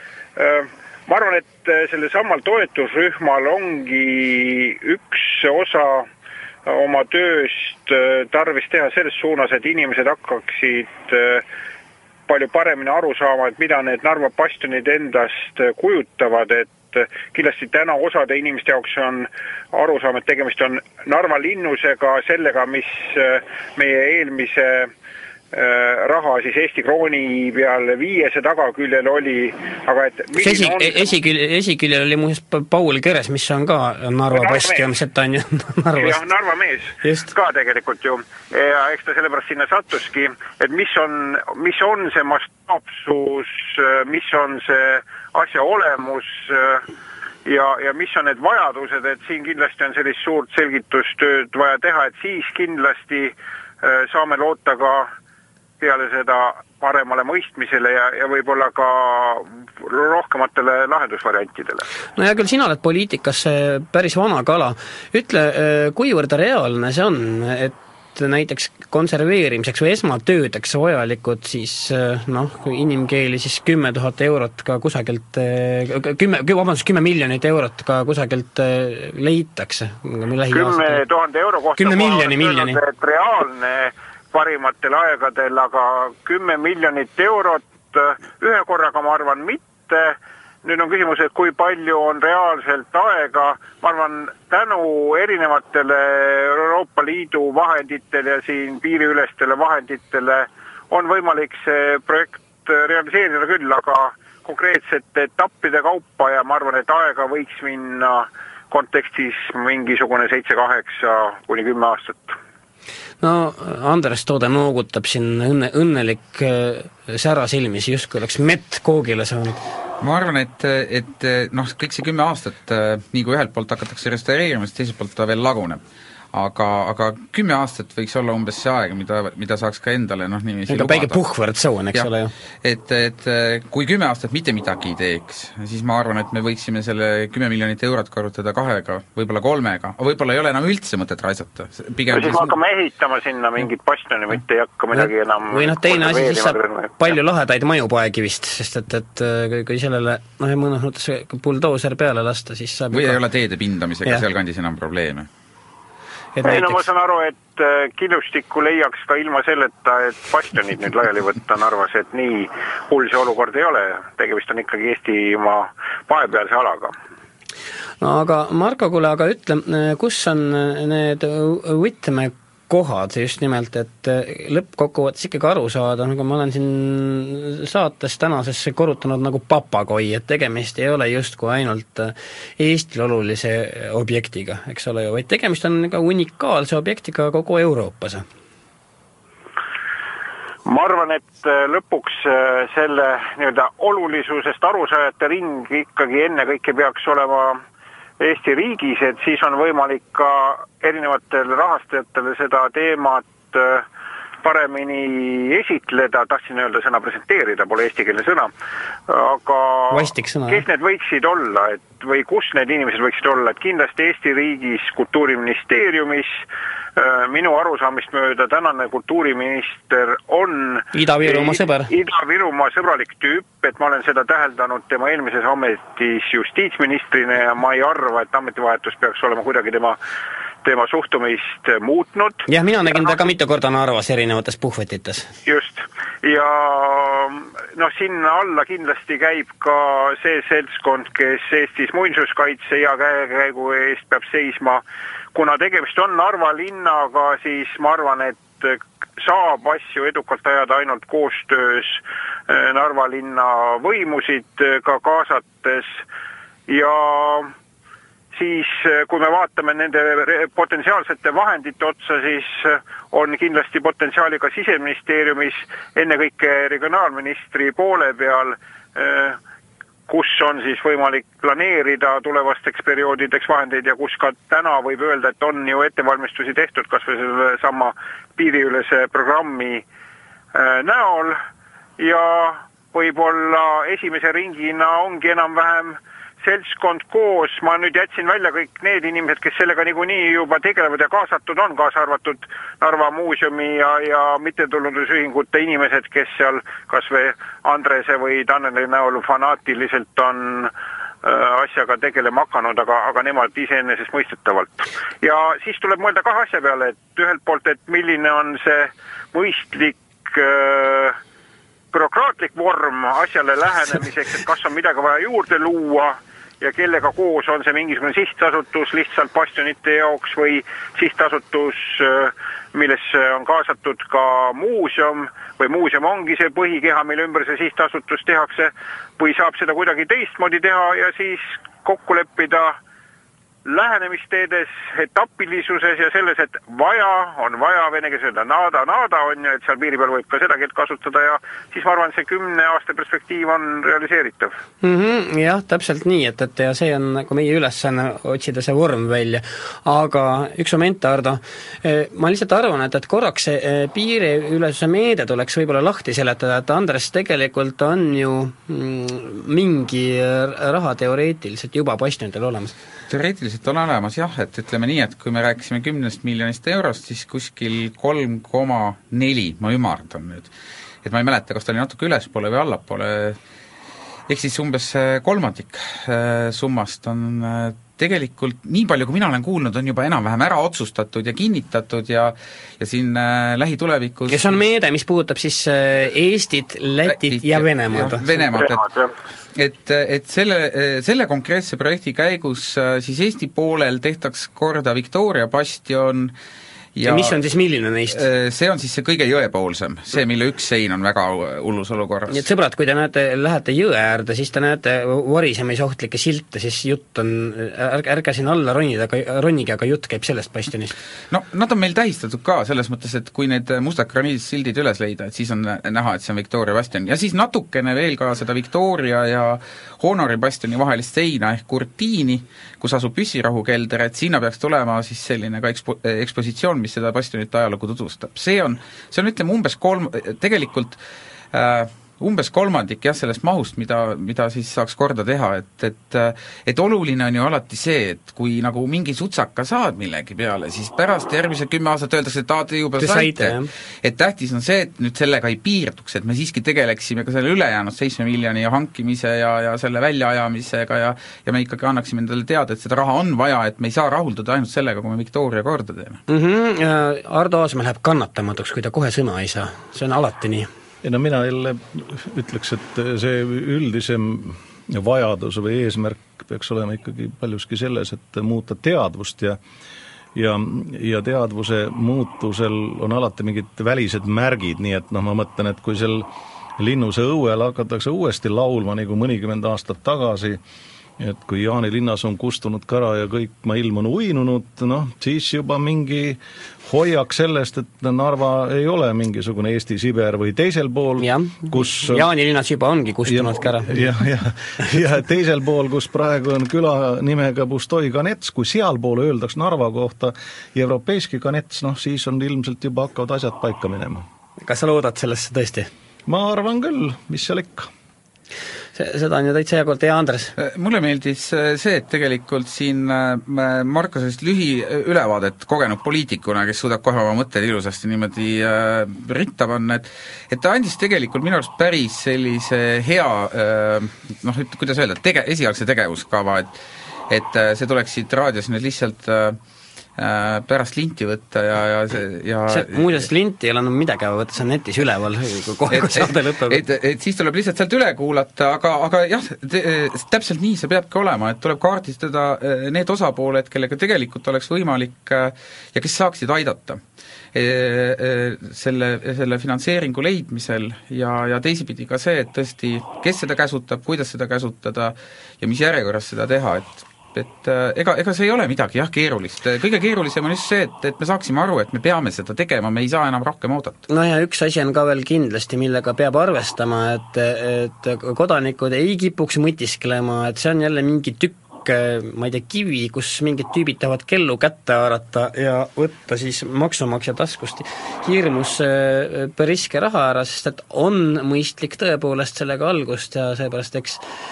äh, ma arvan, et sellel samal toetusrühmal ongi üks osa oma tööst äh, tarvis teha selles suunas, et inimesed hakkaksid äh, palju paremini aru saama, et mida need Narva bastionid endast kujutavad, et kindlasti täna osade inimeste jaoks on arusaam, et tegemist on Narva linnusega, sellega, mis meie eelmise Äh, raha siis Eesti krooni peal viiese tagaküljel oli, aga et esi, on... esikülje, esiküljel oli muuseas Paul Keres, mis on ka Narva bastion, see ta on ju Narvast. jah, Narva mees Just. ka tegelikult ju. ja eks ta sellepärast sinna sattuski, et mis on, mis on see mastaapsus, mis on see asja olemus ja, ja mis on need vajadused, et siin kindlasti on sellist suurt selgitustööd vaja teha, et siis kindlasti äh, saame loota ka peale seda paremale mõistmisele ja, ja võib-olla ka rohkematele lahendusvariantidele. no hea küll, sina oled poliitikas päris vana kala. ütle, kuivõrd reaalne see on, et näiteks konserveerimiseks või esmatöödeks vajalikud siis noh, inimkeeli siis kümme tuhat eurot ka kusagilt, kümme, vabandust, kümme miljonit eurot ka kusagilt leitakse? kümme tuhande euro kohta kümne miljoni, miljoni. reaalne parimatel aegadel, aga kümme miljonit eurot ühe korraga ma arvan mitte, nüüd on küsimus, et kui palju on reaalselt aega, ma arvan, tänu erinevatele Euroopa Liidu vahenditele ja siin piiriülestele vahenditele on võimalik see projekt realiseerida küll, aga konkreetsete etappide kaupa ja ma arvan, et aega võiks minna kontekstis mingisugune seitse-kaheksa kuni kümme aastat no Andres Toode noogutab siin õnne, õnnelik äh, sära silmis, justkui oleks mett koogile saanud. ma arvan, et, et noh, kõik see kümme aastat, äh, nii kui ühelt poolt hakatakse restaureerima, siis teiselt poolt ta veel laguneb aga, aga kümme aastat võiks olla umbes see aeg, mida, mida saaks ka endale noh, niiviisi ega väike puhvertsoon, eks ja, ole ju. et, et kui kümme aastat mitte midagi ei teeks, siis ma arvan, et me võiksime selle kümme miljonit eurot korrutada kahega, võib-olla kolmega, võib-olla ei ole enam üldse mõtet raisata, pigem siis me hakkame ehitama sinna mingit bastioni, mitte ei hakka midagi enam või noh, teine asi, siis saab palju lahedaid maju poekivist, sest et, et kui, kui sellele noh, mõnes mõttes buldooser peale lasta, siis saab või ka... ei ole teede pindamisega sealkandis enam probleeme ei no ma näiteks saan aru, et äh, killustikku leiaks ka ilma selleta, et bastionid nüüd laiali võtta Narvas, et nii hull see olukord ei ole, tegemist on ikkagi Eestimaa vahepealse alaga. no aga Marko, kuule, aga ütle, kus on need võtmekohad just nimelt, et lõppkokkuvõttes ikkagi aru saada, nagu ma olen siin saates tänasesse korrutanud nagu papagoi, et tegemist ei ole justkui ainult Eestile olulise objektiga, eks ole ju, vaid tegemist on ka unikaalse objektiga kogu Euroopas. ma arvan, et äh, lõpuks äh, selle nii-öelda olulisusest arusaajate ring ikkagi ennekõike peaks olema Eesti riigis, et siis on võimalik ka erinevatel rahastajatel seda teemat äh, paremini esitleda, tahtsin öelda sõna presenteerida, pole eestikeelne sõna, aga Vastik sõna, kes need võiksid olla, et või kus need inimesed võiksid olla, et kindlasti Eesti riigis Kultuuriministeeriumis äh, minu arusaamist mööda tänane kultuuriminister on Ida-Virumaa sõber. Ida-Virumaa sõbralik tüüp, et ma olen seda täheldanud tema eelmises ametis justiitsministrina ja ma ei arva, et ametivahetus peaks olema kuidagi tema tema suhtumist muutnud. jah, mina nägin ta ka mitu korda Narvas erinevates puhvetites. just, ja noh, sinna alla kindlasti käib ka see seltskond, kes Eestis muinsuskaitse hea käekäigu eest peab seisma. kuna tegemist on Narva linnaga, siis ma arvan, et saab asju edukalt ajada ainult koostöös eh, Narva linna võimusid eh, ka kaasates ja siis eh, kui me vaatame nende potentsiaalsete vahendite otsa, siis eh, on kindlasti potentsiaali ka Siseministeeriumis, ennekõike regionaalministri poole peal, eh, kus on siis võimalik planeerida tulevasteks perioodideks vahendeid ja kus ka täna võib öelda, et on ju ettevalmistusi tehtud kas või sellesama piiriülese programmi näol. Ja võib-olla esimese ringina ongi enam-vähem seltskond koos, ma nüüd jätsin välja kõik need inimesed, kes sellega niikuinii juba tegelevad ja kaasatud on, kaasa arvatud Narva muuseumi ja, ja mittetulundusühingute inimesed, kes seal kas või Andrese või Taneli näol fanaatiliselt on äh, asjaga tegelema hakanud, aga, aga nemad iseenesestmõistetavalt. ja siis tuleb mõelda kahe asja peale, et ühelt poolt, et milline on see mõistlik äh, bürokraatlik vorm asjale lähenemiseks, et kas on midagi vaja juurde luua ja kellega koos on see mingisugune sihtasutus lihtsalt bastionite jaoks või sihtasutus, millesse on kaasatud ka muuseum või muuseum ongi see põhikeha, mille ümber see sihtasutus tehakse või saab seda kuidagi teistmoodi teha ja siis kokku leppida lähenemisteedes, etapilisuses ja selles, et vaja on vaja, vene keeles öelda nada, nada on ju, et seal piiri peal võib ka seda keelt kasutada ja siis ma arvan, see kümne aasta perspektiiv on realiseeritav mm. -hmm, jah, täpselt nii, et, et ja see on nagu meie ülesanne, otsida see vorm välja. aga üks moment, Ardo, ma lihtsalt arvan, et, et korraks see eh, piiriülesuse meede tuleks võib-olla lahti seletada, et Andres, tegelikult on ju mm, mingi raha teoreetiliselt juba bastionidel olemas teoreetiliselt on olemas jah, et ütleme nii, et kui me rääkisime kümnest miljonist eurost, siis kuskil kolm koma neli, ma ümardan nüüd, et ma ei mäleta, kas ta oli natuke ülespoole või allapoole, ehk siis umbes äh, kolmandik äh, summast on äh, tegelikult nii palju, kui mina olen kuulnud, on juba enam-vähem ära otsustatud ja kinnitatud ja ja siin äh, lähitulevikus ja see on meede, mis puudutab siis Eestit, Lätit ja Venemaad. Venemaad, et et, et selle, selle konkreetse projekti käigus siis Eesti poolel tehtaks korda Victoria bastion ja, ja mis on siis milline neist? See on siis see kõige jõepoolsem, see, mille üks sein on väga hullus olukorras. nii et sõbrad, kui te näete, lähete jõe äärde, siis te näete varisemisohtlikke silte, siis jutt on, ärge, ärge sinna alla ronida, aga ronige, aga jutt käib sellest bastionist. no nad on meil tähistatud ka, selles mõttes, et kui need mustad graniidisildid üles leida, et siis on näha, et see on Victoria bastion ja siis natukene veel ka seda Victoria ja Honori bastioni vahelist seina ehk kurtiini, kus asub püssirahukelder, et sinna peaks tulema siis selline ka ekspo-, ekspositsioon, mis seda bastionite ajalugu tutvustab. see on, see on ütleme umbes kolm, tegelikult äh, umbes kolmandik jah, sellest mahust, mida, mida siis saaks korda teha, et, et et oluline on ju alati see, et kui nagu mingi sutsaka saad millegi peale, siis pärast järgmised kümme aastat öeldakse, et aa, te juba te saite, saite.. et tähtis on see, et nüüd sellega ei piirduks, et me siiski tegeleksime ka selle ülejäänud seitsme miljoni hankimise ja, ja selle väljaajamisega ja ja me ikkagi annaksime endale teada, et seda raha on vaja, et me ei saa rahulduda ainult sellega, kui me Victoria korda teeme mm. -hmm. Ardo Aasmäe läheb kannatamatuks, kui ta kohe sõna ei saa, see on alati nii ei no mina jälle ütleks, et see üldisem vajadus või eesmärk peaks olema ikkagi paljuski selles, et muuta teadvust ja ja, ja teadvuse muutusel on alati mingid välised märgid, nii et noh, ma mõtlen, et kui seal linnuse õuel hakatakse uuesti laulma, nagu mõnikümmend aastat tagasi, et kui Jaanilinnas on kustunud kära ja kõik ilm on uinunud, noh, siis juba mingi hoiak sellest, et Narva ei ole mingisugune Eesti Siber või teisel pool, kus Jaanilinnas juba ongi kustunud kära. jah, jah, ja teisel pool, kus praegu on küla nimega Bustoi kanets, kui sealpool öeldakse Narva kohta Europeiski kanets, noh siis on ilmselt juba hakkavad asjad paika minema. kas sa loodad sellesse tõesti? ma arvan küll, mis seal ikka see, seda on ju täitsa hea kord, ja Andres? Äh, mulle meeldis äh, see, et tegelikult siin äh, Marko sellist lühiülevaadet kogenud poliitikuna, kes suudab kohe oma mõtteid ilusasti niimoodi ritta panna, et et ta andis tegelikult minu arust päris sellise hea noh, kuidas öelda, tege-, esialgse tegevuskava, et et see tuleks siit raadios nüüd lihtsalt Äh, pärast linti võtta ja, ja see ja see, muuseas, linti ei ole enam midagi vaja võtta, see on netis üleval, kohe kui saade lõpeb. et, et, et siis tuleb lihtsalt sealt üle kuulata, aga, aga jah, täpselt nii see peabki olema, et tuleb kaardistada äh, need osapooled, kellega tegelikult oleks võimalik äh, ja kes saaksid aidata selle, selle finantseeringu leidmisel ja, ja teisipidi ka see, et tõesti, kes seda käsutab, kuidas seda käsutada ja mis järjekorras seda teha, et et äh, ega, ega see ei ole midagi jah, keerulist, kõige keerulisem on just see, et, et me saaksime aru, et me peame seda tegema, me ei saa enam rohkem oodata. no ja üks asi on ka veel kindlasti, millega peab arvestama, et, et kodanikud ei kipuks mõtisklema, et see on jälle mingi tükk ma ei tea, kivi, kus mingid tüübid tahavad kellu kätte haarata ja võtta siis maksumaksja taskust hirmus äh, riske raha ära, sest et on mõistlik tõepoolest sellega algust ja seepärast eks